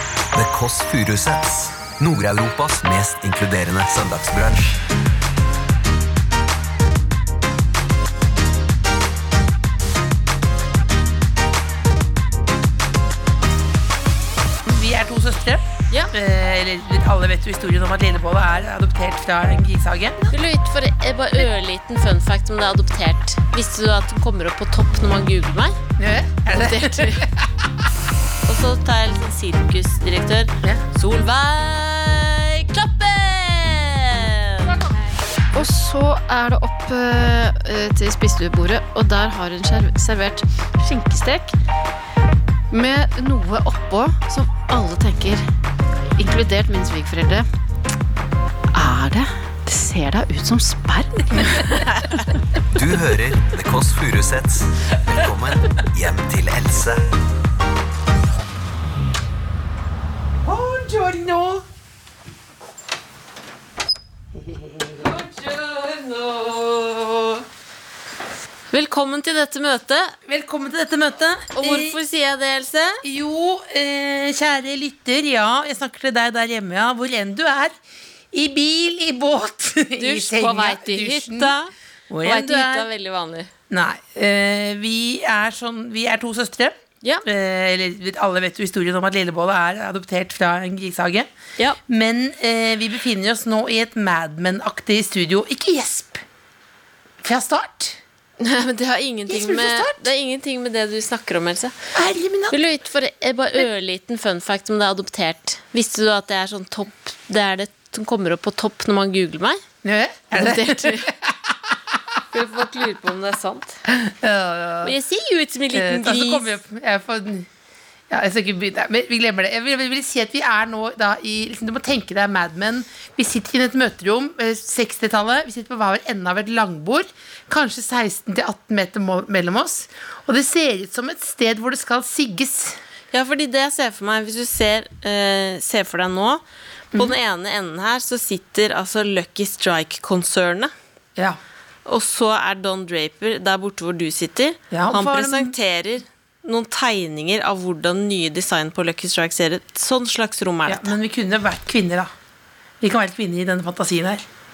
The Kåss Furuseths. Nord-Europas mest inkluderende søndagsbransj. Vi er to søstre. Ja. Eh, eller alle vet jo historien om at Lillebolla er adoptert fra en grishage. Du lurte for jeg bare ørliten fun fact om det er adoptert. Visste du at den kommer opp på topp når man googler meg? Er det det? Og så tar jeg litt sånn sirkusdirektør. Ja. Solveig Klappen! Og så er det opp eh, eh, til spisestuebordet, og der har hun skjer- servert skinkestek med noe oppå som alle tenker, inkludert mine svigerforeldre Er det Det ser da ut som sperr. Du hører The Kåss Furuseths. Velkommen hjem til Else. Buongiorno. Velkommen til dette møtet. Velkommen til dette møtet. Og hvorfor sier jeg det, Else? Eh, Jo, eh, kjære lytter, ja, jeg snakker til deg der hjemme, ja, hvor enn du er. I bil, i båt, i Dusj på vei til dusjen, hytta. På Hvor vei enn til du hytta er. er veldig vanlig. Nei, eh, vi er sånn, vi er to søstre. Ja. Eh, eller alle vet jo historien om at Lillebolla er adoptert fra en grishage. Ja. Men eh, vi befinner oss nå i et Mad Men-aktig studio. Ikke gjesp! Fra start. Nei, men det har ingenting Jesper, med, forstått. det, har ingenting med det du snakker om, Else. Herre min hatt. Vil du vite for jeg bare ørliten fun fact om det er adoptert? Visste du at det er sånn topp Det er det som kommer opp på topp når man googler meg? Nø, er det det? Adoptert. For folk lurer på om det er sant. Ja, ja. Men jeg ser jo ut som en Eh, liten da, så kommer gris. vi opp. Jeg får, ja, jeg skal ikke begynne. Men vi glemmer det. Jeg vil, jeg vil si at vi er nå da i liksom, Du må tenke deg Mad Men. Vi sitter i et møterom. eh, 60-tallet. Vi sitter på hver vår ende av et langbord. Kanskje 16-18 meter må- mellom oss. Og det ser ut som et sted hvor det skal sigges. Ja, fordi det jeg ser for meg Hvis du ser, eh, ser for deg nå Mhm. På den ene enden her så sitter altså Lucky Strike-konsernet. Ja. Og så er Don Draper der borte hvor du sitter. Ja, han for- presenterer noen tegninger av hvordan nye design på Lucky Strike ser ut. Sånn slags rom er ja. dette. Men vi kunne vært kvinner, da. Vi kan være kvinner i denne fantasien her.